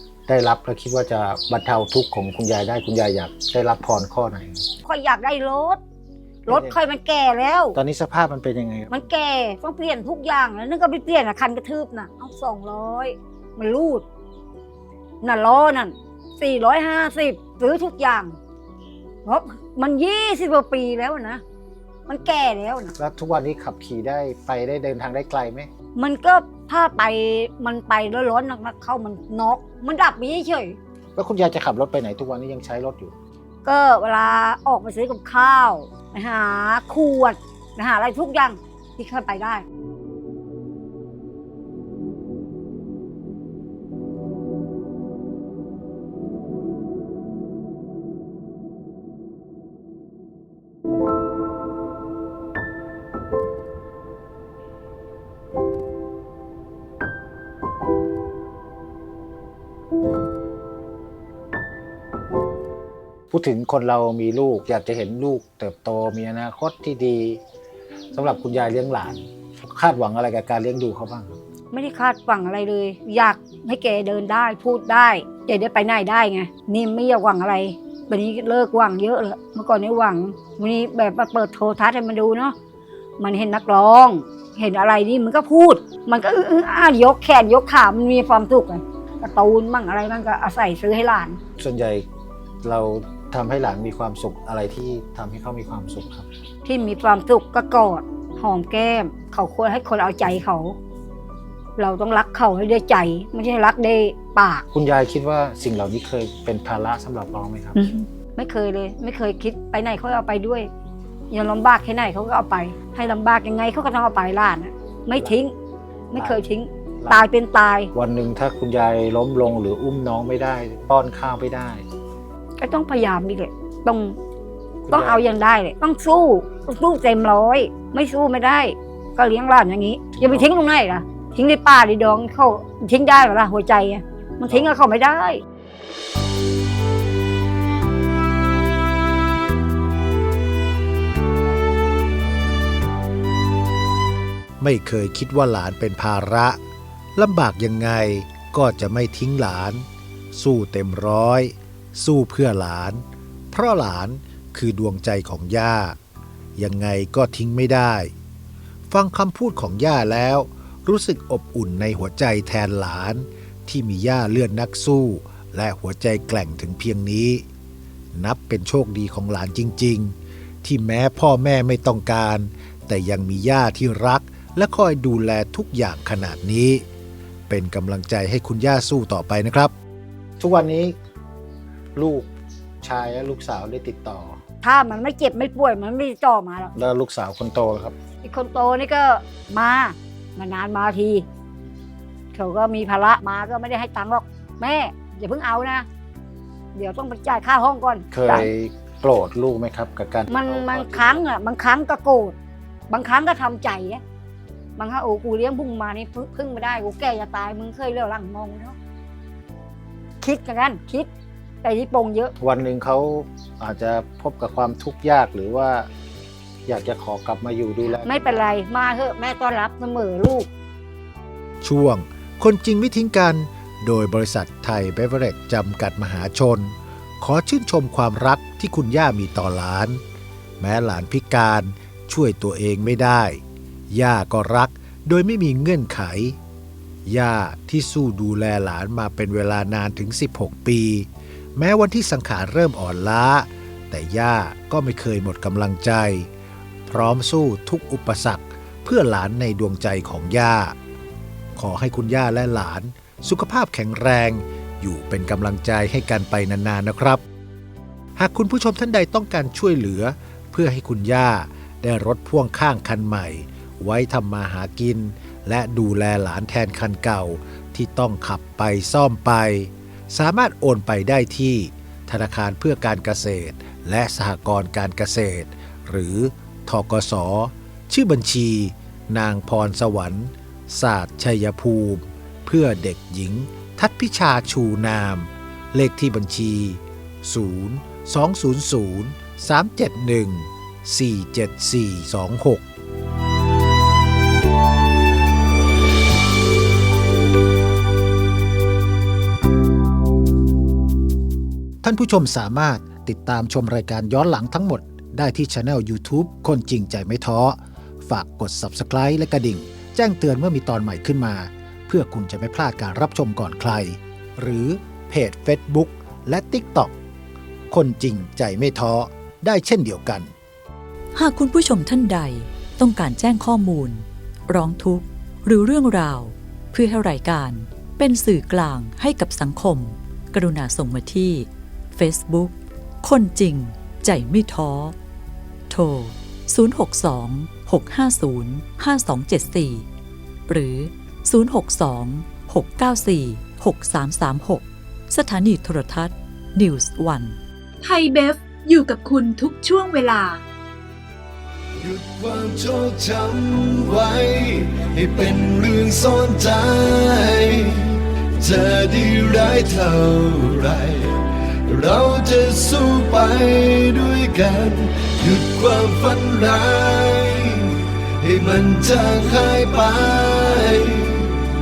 ได้รับและคิดว่าจะบรรเทาทุกข์ของคุณยายได้คุณยายอยากได้รับพรข้อไหน ค่อยอยากได้รถ รถค่อยมันแก่แล้ว ตอนนี้สภาพมันเป็นยังไงครับมันแก่ต้องเปลี่ยนทุกอย่างแล้วนึกก็ไปเปลี่ยนอะคันกระทืบน่ะเอาสองร้อยมันรูดน่ะล้อนั่นสี่ร้อยห้าสิบซื้อทุกอย่างเพราะ มันยี่สิบกว่าปีแล้วนะ มันแก่แล้วนะ แล้วทุกวันนี้ขับขี่ได้ไปได้เดินทางได้ไกลไหม มันก็ถ้าไปมันไปแล้วร้อนนักๆเข้ามันน็อก มันดับไปเฉยแล้วคุณยายจะขับรถไปไหนทุกวันนี้ยังใช้รถอยู่ ๆก็เวลาออกไปซื้อกับข้าวไปหาขวดไปหาอะไรทุกอย่างที่เข้าไปได้ พูดถึงคนเรามีลูกอยากจะเห็นลูกเติบโตมีอนาคตที่ดีสำหรับคุณยายเลี้ยงหลาน คาดหวังอะไรกับการเลี้ยงดูเขาบ้างครับไม่ได้คาดหวังอะไรเลย อยากให้แกเดินได้พูดได้จะได้ไปไหนได้ไงนี่ไม่อยากหวังอะไรวันนี้เลิกหวังเยอะเลยเมื่อก่อนนี่หวังวันนี้แบบมาเปิดโทรทัศน์ให้มันดูเนาะมันเห็นนักร้อง เห็นอะไรนี่มันก็พูด มันก็อื้ออื้ออ้ายกแขนยกขา มันมีความสุขไงการ์ตูนมั่งอะไรมั่งก็อาศัยซื้อให้หลาน ส่วนใหญ่เรา ทำให้หลานมีความสุขอะไรที่ทำให้เขามีความสุขครับ ที่มีความสุขก็กอดหอมแก้ม เขาควรให้คนเอาใจเขา เราต้องรักเขาให้ด้วยใจ ไม่ใช่รักด้วยปาก คุณยายคิดว่าสิ่งเหล่านี้เคยเป็นภาระสำหรับเราไหมครับ ไม่เคยเลย ไม่เคยคิดไปไหนเขาเอาไปด้วยยังลำบากแค่ไหนเขาก็เอาไป ให้ลำบากยังไงเขาก็ต้องเอาไปล้านอะไม่ทิ้ง ไม่เคยทิ้ง ตายเป็นตาย วันหนึ่งถ้าคุณยายล้มลงหรืออุ้มน้องไม่ได้ ป้อนข้าวไม่ได้ ก็ต้องพยายามนี่แหละต้องคุณต้องยายเอาอย่างได้เลยต้องสู้ต้องสู้เต็มร้อย ไม่สู้ไม่ได้ ก็เลี้ยงหลานอย่างนี้อย่าไปทิ้งตรงไหนล่ะทิ้งในป่าในดองเขาทิ้งได้เหรอล่ะหัวใจอะมันทิ้งกับเขาไม่ได้ไม่เคยคิดว่าหลานเป็นภาระลำบากยังไงก็จะไม่ทิ้งหลาน สู้เต็มร้อย สู้เพื่อหลาน เพราะหลานคือดวงใจของย่า ยังไงก็ทิ้งไม่ได้ ฟังคำพูดของย่าแล้ว รู้สึกอบอุ่นในหัวใจแทนหลาน ที่มีย่าเลือดนักสู้ และหัวใจแกล่งถึงเพียงนี้ นับเป็นโชคดีของหลานจริง ๆ ที่แม้พ่อแม่ไม่ต้องการ แต่ยังมีย่าที่รักและคอยดูแลทุกอย่างขนาดนี้ เป็นกำลังใจให้คุณย่าสู้ต่อไปนะครับ ทุกวันนี้ ลูกชายและลูกสาวได้ติดต่อ ถ้ามันไม่เจ็บไม่ป่วยมันไม่จ่อมาหรอกแล้วลูกสาวคนโตล่ะครับ อีกคนโตนี่ก็มามานานมาทีเขาก็มีภาระมาก็ไม่ได้ให้ตังค์หรอก แม่อย่าเพิ่งเอานะ เดี๋ยวต้องไปจ่ายค่าห้องก่อนเคยโกรธลูกไหมครับ กับการมันที่เขาบางครั้งอะบางครั้งก็โกรธบางครั้งก็ทำใจนะบางครั้งโอ้กูเลี้ยงพุ่งมานี่พึ่งพึ่งไม่ได้กูแก่จะตายมึงเคยเลี้ยวหลังมองเนาะคิดกันคิด แต่ที่ปงเยอะ วันหนึ่งเขาอาจจะพบกับความทุกข์ยากหรือว่า อยากจะขอกลับมาอยู่ดูแลไม่เป็นไรมาเถอะแม่ต้อนรับเสมอลูก ช่วง คนจริงไม่ทิ้งกัน โดยบริษัทไทยเบเวอเรจจำกัดมหาชน ขอชื่นชมความรักที่คุณย่ามีต่อหลาน แม้หลานพิการช่วยตัวเองไม่ได้ ย่าก็รักโดยไม่มีเงื่อนไข ย่าที่สู้ดูแลหลานมาเป็นเวลานานถึง 16 ปี แม้วันที่สังขารเริ่มอ่อนล้า แต่ย่าก็ไม่เคยหมดกำลังใจ พร้อมสู้ทุกอุปสรรคเพื่อหลานในดวงใจของย่า ขอให้คุณย่าและหลาน สุขภาพแข็งแรง อยู่เป็นกำลังใจให้กันไปนานๆนะครับ หากคุณผู้ชมท่านใดต้องการช่วยเหลือ เพื่อให้คุณย่าได้รถพ่วงข้างคันใหม่ ไว้ทำมาหากิน และดูแลหลานแทนคันเก่าที่ต้องขับไปซ่อมไป สามารถโอนไปได้ที่ธนาคารเพื่อการเกษตร และสหกรณ์การเกษตร หรือทกส ชื่อบัญชี นางพรสวรรค์ศาสตร์ชัยภูมิ เพื่อเด็กหญิง ทัดพิชาชูนาม เลขที่บัญชี 0 200 371 47426 ท่านผู้ชมสามารถติดตามชมรายการย้อนหลังทั้งหมด ได้ที่ช anel YouTube คนจริงใจไม่ท้อ ฝากกด Subscribe และกระดิ่ง แจ้งเตือนเมื่อมีตอนใหม่ขึ้นมา เพื่อคุณจะไม่พลาดการรับชมก่อนใคร หรือเพจ Facebook และ TikTok คนจริงใจไม่ท้อ ได้เช่นเดียวกัน หากคุณผู้ชมท่านใดต้องการแจ้งข้อมูล ร้องทุกข์ หรือเรื่องราว เพื่อให้รายการ เป็นสื่อกลางให้กับสังคม กรุณาส่งมาที่ Facebook คนจริง ใจไม่ท้อ โทร 062 650 5274 หรือ 062 694 6336 สถานีโทรทัศน์ News One ไทยเบฟอยู่กับคุณทุกช่วงเวลา หยุดความโชคจำไว้ ให้เป็นเรื่องซ่อนใจ จะดีร้ายเท่าไร เราจะสู้ไปด้วยกัน หยุดความฝันร้าย ให้มันจางหายไป